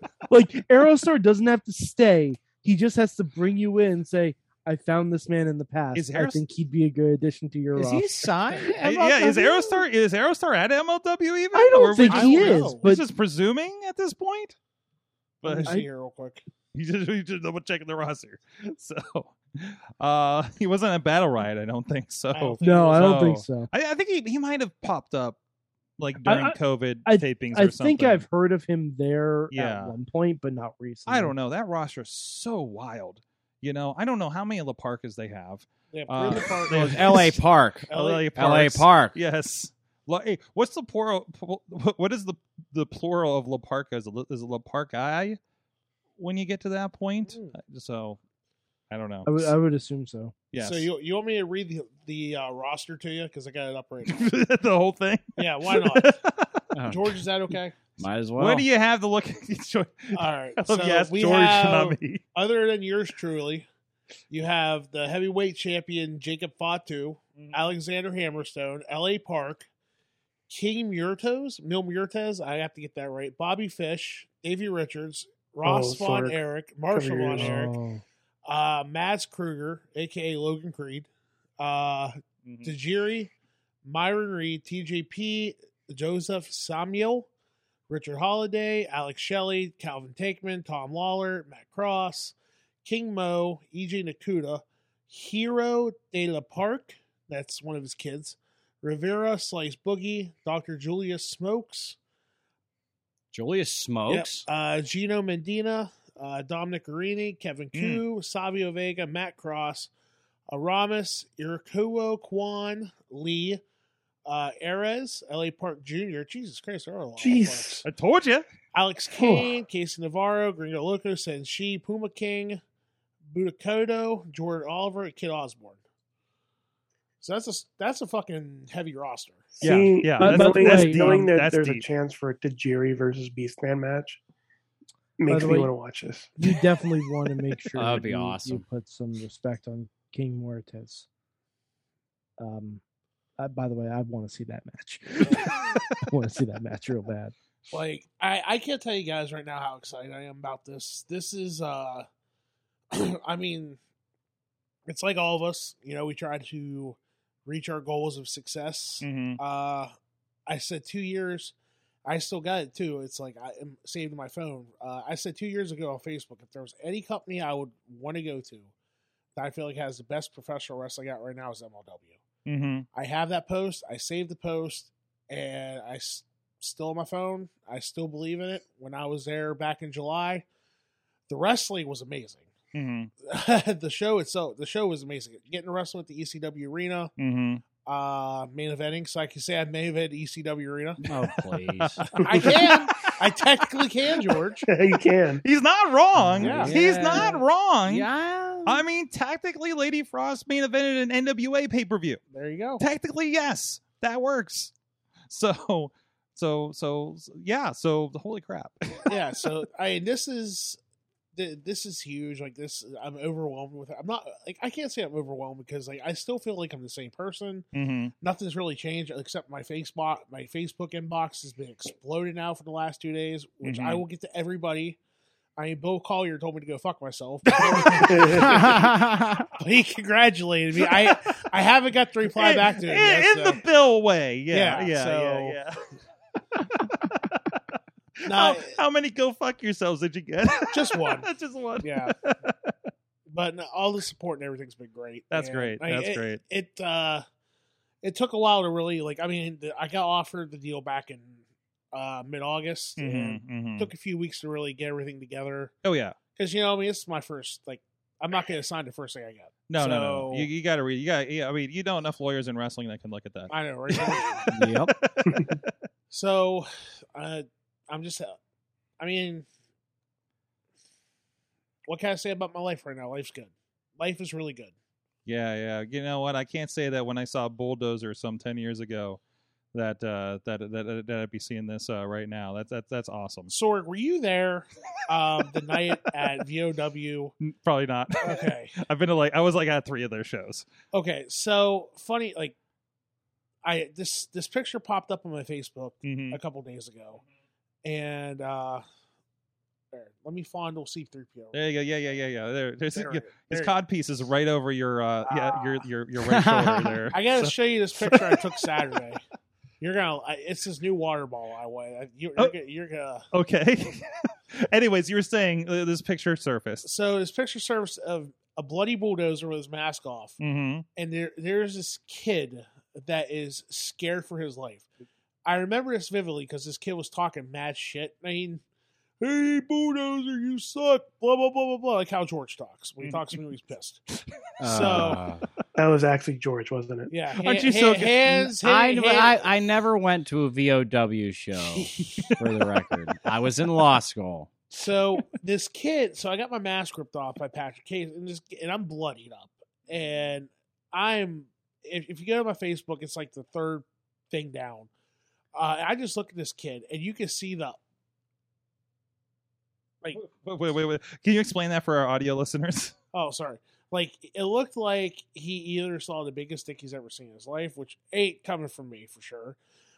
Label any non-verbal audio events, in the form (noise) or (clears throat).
Like Aerostar doesn't have to stay; he just has to bring you in and say, "I found this man in the past. Is I Aeros- think he'd be a good addition to your roster." (laughs) signed? Uh, Yeah, is Aerostar is Aerostar at MLW even? I don't Or are we think just- he is, but- We're just presuming at this point. Let me But see here real (laughs) quick. He just, he just double checking the roster. (laughs) So uh he wasn't at Battle Riot, I don't think so. don't think No, he was. I don't think so. I, I think he, he might have popped up like during I- COVID I, tapings I or something. think I've heard of him there Yeah. at one point, but not recently. Mm-hmm. I don't know. That roster is so wild. You know, I don't know how many La Parkas they have. They have three Uh, La (laughs) Parkas. they (laughs) have- LA Park. LA LA Parks. Park. Yes. La- hey, what's the plural? What is the the plural of La Parka? Is it, La- is it La Parkai when you get to that point? Hmm. So, I don't know. I would, I would assume so. Yes. So you you want me to read the, the uh, roster to you because I got it up right. now. (laughs) the whole thing. yeah, why not? (laughs) Oh. George, is that okay? Might as well. Where do you have the look? (laughs) All All (laughs) right. I love So you asked we George, have, not me. other than yours truly, you have the heavyweight champion Jacob Fatu, Alexander Hammerstone, L.A. Park, King Muertos, Mil Muertes, I have to get that right, Bobby Fish, Davey Richards, Ross Oh, Von Sorg. Eric, Marshall Come here. Von Eric, Oh. uh, Mads Kruger, a.k.a. Logan Creed, uh, Tajiri, Myron Reed, TJP, Joseph Samuel, Richard Holiday, Alex Shelley, Calvin Takeman, Tom Lawler, Matt Cross, King Mo, EJ Nakuda, Hero de la Park, that's one of his kids, Rivera, Slice Boogie, Dr. Julius Smokes, Julius Smokes. Yep. Uh, Gino Mendina, uh, Dominic Arini, Kevin Mm. Koo, Savio Vega, Matt Cross, uh, Aramis, Irakuo, Kwan, Lee, uh, Erez, LA Park Jr. Jesus Christ, there are a lot. of Jeez. I told you. Alex Kane, Casey Navarro, Gringo Loco, Senshi, Puma King, Budakoto, Jordan Oliver, and Kid Osborne. So that's a that's a fucking heavy roster. Seeing- But- but knowing, that's knowing deep. that That's there's a deep. chance for a Tajiri versus Beastman match By makes the me way, want to watch this. You (laughs) definitely want to make sure That'd that be you, awesome. you put some respect on King Muertes. Um, I, by the way, I want to see that match. (laughs) I want to see that match real bad. Like I, I can't tell you guys right now how excited I am about this. This is uh (clears throat) I mean it's like all of us, you know, we try to reach our goals of success. Mhm. Uh I said 2 years. I still got it too. It's like I am saved in my phone. Uh, I said 2 years ago on Facebook if there was any company I would want to go to that I feel like has the best professional wrestling out right now is MLW. Mm-hmm. I have that post. I saved the post, and I s- still on my phone. I still believe in it. When I was there back in July, the wrestling was amazing. (laughs) Mm-hmm. the show itself, the show was amazing. Getting to wrestle at the ECW arena, Mm-hmm. uh, main eventing, so I can say I main evented ECW E arena. Oh please, (laughs) I can. I technically can, (laughs) George. you can. He's not wrong. Yeah. He's not wrong. Yeah. I mean, tactically, Lady Frost main evented an NWA pay per view. There you go. Tactically, yes, that works. So, so, so, yeah. So, holy crap. (laughs) yeah so i this is th- this is huge like this i'm overwhelmed with it i'm not like i can't say i'm overwhelmed because like i still feel like i'm the same person Mhm. nothing's really changed except my facebook my facebook inbox has been exploding now for the last two days which i Mhm. will get to everybody i mean bill collier told me to go (laughs) fuck myself But he congratulated me i i haven't got the reply back to him (laughs) in, yet, in so- the Bill way. Yeah, yeah, Yeah, yeah, so- yeah. Nah, how, how many go fuck yourselves did you get? Just one. (laughs) Just one. Yeah. But no, all the support and everything's been great. That's and, great. like, That's it, great. It uh, it took a while to really like. I mean, the, I got offered the deal back in uh, mid August. Mhm, mhm. Took a few weeks to really get everything together. Oh yeah. Because you know, I mean, this is my first. Like, I'm not going to sign the first thing I got. No, no, no, no. So- You, you got to read. You got. Yeah, I mean, you know enough lawyers in wrestling that can look at that. I know, right? (laughs) yep. so, uh, I'm just. Uh, I mean, what can I say about my life right now? Life's good. Life is really good. Yeah, yeah. You know what? I can't say that when I saw Bulldozer some ten years ago, that uh, that that that I'd be seeing this uh, right now. That's that's that's awesome. Sorg, were you there um, the night (laughs) at VOW? Probably not. Okay. (laughs) I've been to like I was like at three of their shows. Okay, so funny, like I this this picture popped up on my Facebook a couple days ago, and uh, there, let me fondle C3PO. There you go. Yeah, yeah, yeah, yeah. There, there's There your- it is. his There it cod piece is right over your uh yeah your your your right (laughs) shoulder there. (laughs) I gotta So- show (laughs) you this picture I took Saturday. You're gonna, I, it's this new water bottle I weigh. You, you're, gonna- you're gonna. Oh. Okay. (laughs) Anyways, you were saying uh, this picture surfaced. So this picture serves of a bloody bulldozer with his mask off. Mm-hmm. and there there's this kid that is scared for his life. I remember this vividly because this kid was talking mad shit. I mean, hey bulldozer, you suck. Blah blah blah blah blah. Like how George talks Mm. when he talks to me when he's (laughs) pissed. Ah. so (laughs) that was actually George, wasn't it? yeah, Aren't ha- you so ha- hands? I, hand- hand- I, I never went to a VOW show, for the record. I was in law school. so this kid, so I got my mask ripped off by Patrick Case, and this and I'm bloodied up, and I'm if, if you go to my Facebook, it's like the third thing down. Uh, and I just look at this kid, and you can see the like Wait, wait, wait, wait. Can you explain that for our audio listeners? Oh, sorry. Like it looked like he either saw the biggest dick he's ever seen in his life, which ain't coming from me for sure,